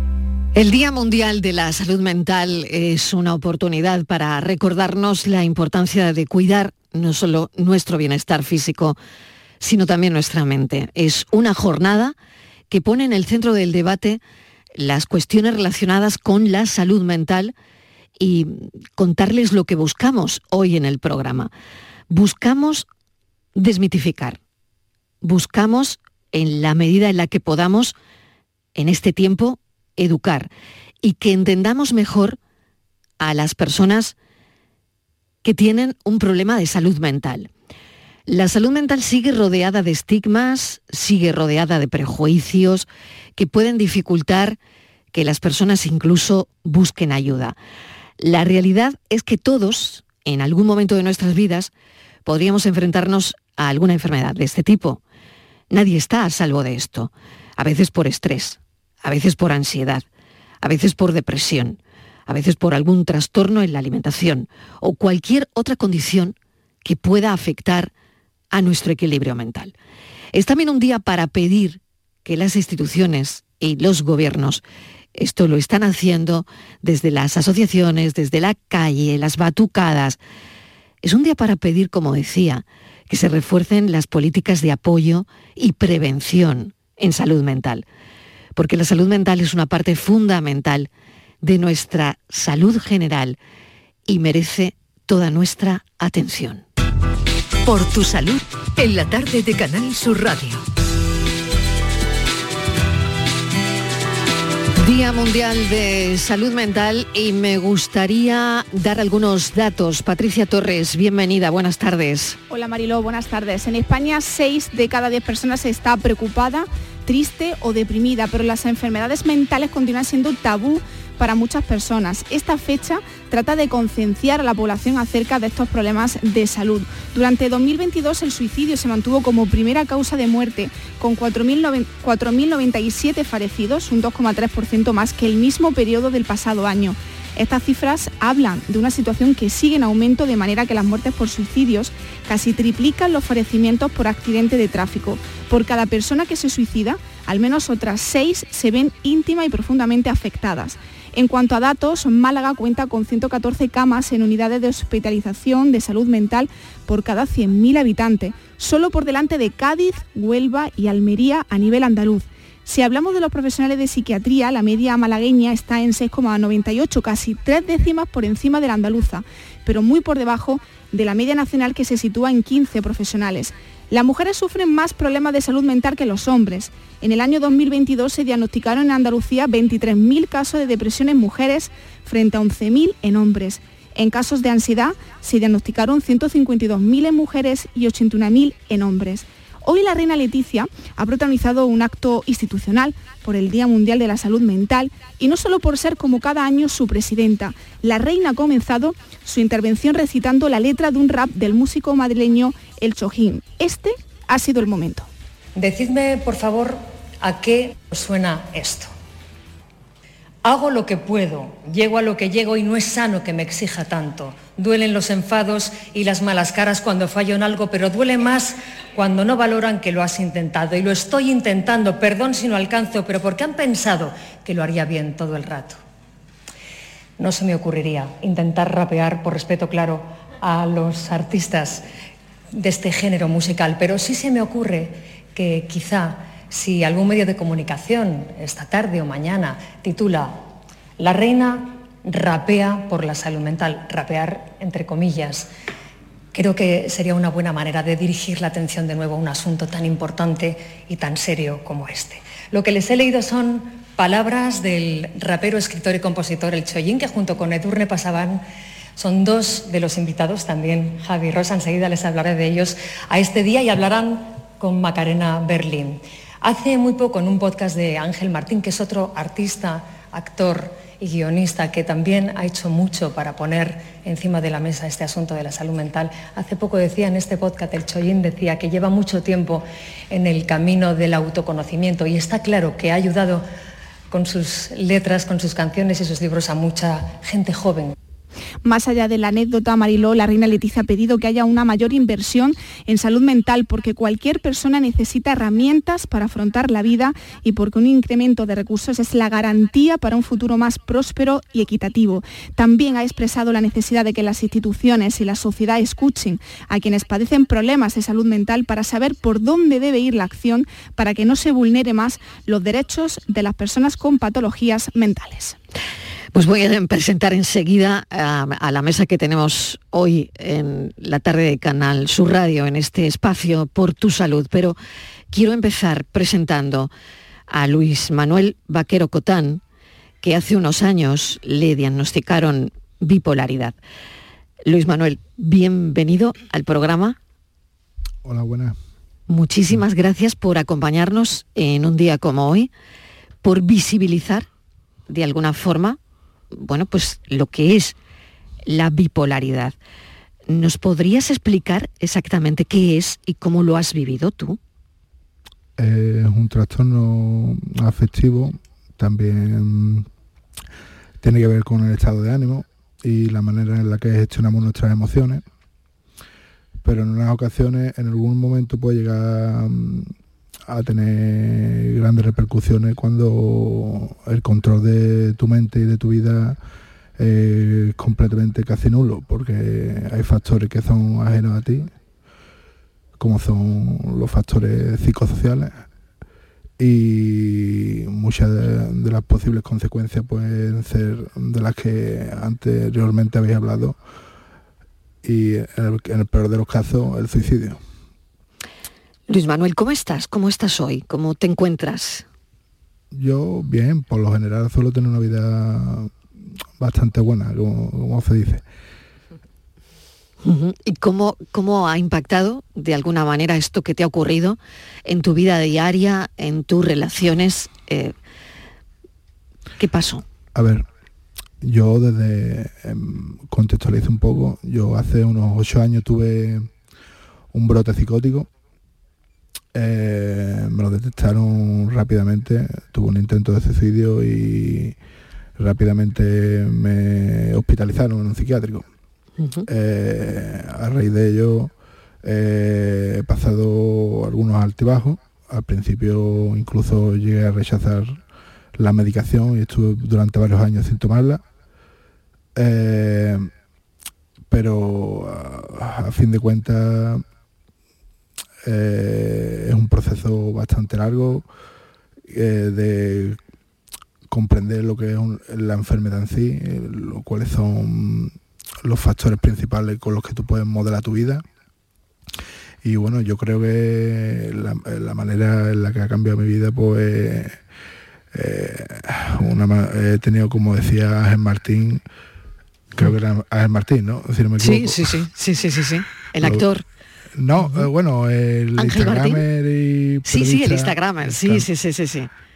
El Día Mundial de la Salud Mental es una oportunidad para recordarnos la importancia de cuidar no solo nuestro bienestar físico, sino también nuestra mente. Es una jornada que pone en el centro del debate las cuestiones relacionadas con la salud mental y contarles lo que buscamos hoy en el programa. Buscamos desmitificar, buscamos en la medida en la que podamos, en este tiempo, educar y que entendamos mejor a las personas que tienen un problema de salud mental. La salud mental sigue rodeada de estigmas, sigue rodeada de prejuicios que pueden dificultar que las personas incluso busquen ayuda. La realidad es que todos, en algún momento de nuestras vidas, podríamos enfrentarnos a alguna enfermedad de este tipo. Nadie está a salvo de esto, a veces por estrés, a veces por ansiedad, a veces por depresión, a veces por algún trastorno en la alimentación o cualquier otra condición que pueda afectar a nuestro equilibrio mental. Es también un día para pedir que las instituciones y los gobiernos esto lo están haciendo desde las asociaciones, desde la calle, las batucadas. Es un día para pedir, como decía, que se refuercen las políticas de apoyo y prevención en salud mental, porque la salud mental es una parte fundamental de nuestra salud general y merece toda nuestra atención. Por tu salud, en la tarde de Canal Sur Radio. Día Mundial de Salud Mental y me gustaría dar algunos datos. Patricia Torres, bienvenida, buenas tardes. Hola Mariló, buenas tardes. En España, 6 de cada 10 personas está preocupada, triste o deprimida, pero las enfermedades mentales continúan siendo tabú para muchas personas. Esta fecha trata de concienciar a la población acerca de estos problemas de salud. Durante 2022 el suicidio se mantuvo como primera causa de muerte, con 4.097 fallecidos, un 2,3% más que el mismo periodo del pasado año. Estas cifras hablan de una situación que sigue en aumento de manera que las muertes por suicidios casi triplican los fallecimientos por accidente de tráfico. Por cada persona que se suicida, al menos otras seis se ven íntima y profundamente afectadas. En cuanto a datos, Málaga cuenta con 114 camas en unidades de hospitalización de salud mental por cada 100.000 habitantes, solo por delante de Cádiz, Huelva y Almería a nivel andaluz. Si hablamos de los profesionales de psiquiatría, la media malagueña está en 6,98, casi tres décimas por encima de la andaluza, pero muy por debajo de la media nacional que se sitúa en 15 profesionales. Las mujeres sufren más problemas de salud mental que los hombres. En el año 2022 se diagnosticaron en Andalucía 23.000 casos de depresión en mujeres frente a 11.000 en hombres. En casos de ansiedad se diagnosticaron 152.000 en mujeres y 81.000 en hombres. Hoy la reina Leticia ha protagonizado un acto institucional por el Día Mundial de la Salud Mental y no solo por ser como cada año su presidenta. La reina ha comenzado su intervención recitando la letra de un rap del músico madrileño El Chojín. Este ha sido el momento. Decidme, por favor, a qué suena esto. Hago lo que puedo, llego a lo que llego y no es sano que me exija tanto. Duelen los enfados y las malas caras cuando fallo en algo, pero duele más cuando no valoran que lo has intentado. Y lo estoy intentando, perdón si no alcanzo, pero porque han pensado que lo haría bien todo el rato. No se me ocurriría intentar rapear, por respeto claro, a los artistas de este género musical, pero sí se me ocurre que quizá si algún medio de comunicación esta tarde o mañana titula La reina rapea por la salud mental, rapear entre comillas, creo que sería una buena manera de dirigir la atención de nuevo a un asunto tan importante y tan serio como este. Lo que les he leído son palabras del rapero, escritor y compositor El Choyin, que junto con Edurne Pasaban son dos de los invitados, también Javi Rosa, enseguida les hablaré de ellos a este día y hablarán con Macarena Berlín. Hace muy poco en un podcast de Ángel Martín, que es otro artista, actor y guionista que también ha hecho mucho para poner encima de la mesa este asunto de la salud mental. Hace poco decía en este podcast, el Choyin decía que lleva mucho tiempo en el camino del autoconocimiento y está claro que ha ayudado con sus letras, con sus canciones y sus libros a mucha gente joven. Más allá de la anécdota, Mariló, la reina Leticia ha pedido que haya una mayor inversión en salud mental porque cualquier persona necesita herramientas para afrontar la vida y porque un incremento de recursos es la garantía para un futuro más próspero y equitativo. También ha expresado la necesidad de que las instituciones y la sociedad escuchen a quienes padecen problemas de salud mental para saber por dónde debe ir la acción para que no se vulnere más los derechos de las personas con patologías mentales. Pues voy a presentar enseguida a, la mesa que tenemos hoy en la tarde de Canal Sur Radio, en este espacio por tu salud. Pero quiero empezar presentando a Luis Manuel Vaquero Cotán, que hace unos años le diagnosticaron bipolaridad. Luis Manuel, bienvenido al programa. Hola, buenas. Muchísimas gracias por acompañarnos en un día como hoy, por visibilizar de alguna forma, bueno, pues lo que es la bipolaridad. ¿Nos podrías explicar exactamente qué es y cómo lo has vivido tú? es un trastorno afectivo, también tiene que ver con el estado de ánimo y la manera en la que gestionamos nuestras emociones, pero en unas ocasiones, en algún momento puede llegar mm, a tener grandes repercusiones cuando el control de tu mente y de tu vida es completamente casi nulo, porque hay factores que son ajenos a ti como son los factores psicosociales y muchas de, las posibles consecuencias pueden ser de las que anteriormente habéis hablado y en el, peor de los casos el suicidio. Luis Manuel, ¿cómo estás? ¿Cómo estás hoy? ¿Cómo te encuentras? Yo bien, por lo general suelo tener una vida bastante buena, como se dice. ¿Y cómo, cómo ha impactado de alguna manera esto que te ha ocurrido en tu vida diaria, en tus relaciones? Eh, ¿Qué pasó? A ver, yo desde, em, contextualizo un poco, yo hace unos ocho años tuve un brote psicótico, eh, me lo detectaron rápidamente, tuve un intento de suicidio y rápidamente me hospitalizaron en un psiquiátrico eh, a raíz de ello eh, he pasado algunos altibajos. Al principio incluso llegué a rechazar la medicación y estuve durante varios años sin tomarla. Pero a, fin de cuentas es un proceso bastante largo de comprender lo que es la enfermedad en sí, lo cuáles son los factores principales con los que tú puedes modelar tu vida. Y bueno, yo creo que la, manera en la que ha cambiado mi vida, pues eh, he tenido, como decía Ángel Martín, creo que era Ángel Martín, ¿no? sí, sí, sí, sí, sí, sí, sí, el actor. No, eh, bueno, el Instagramer y Sí, sí, el Instagramer, sí, sí, sí, sí, sí.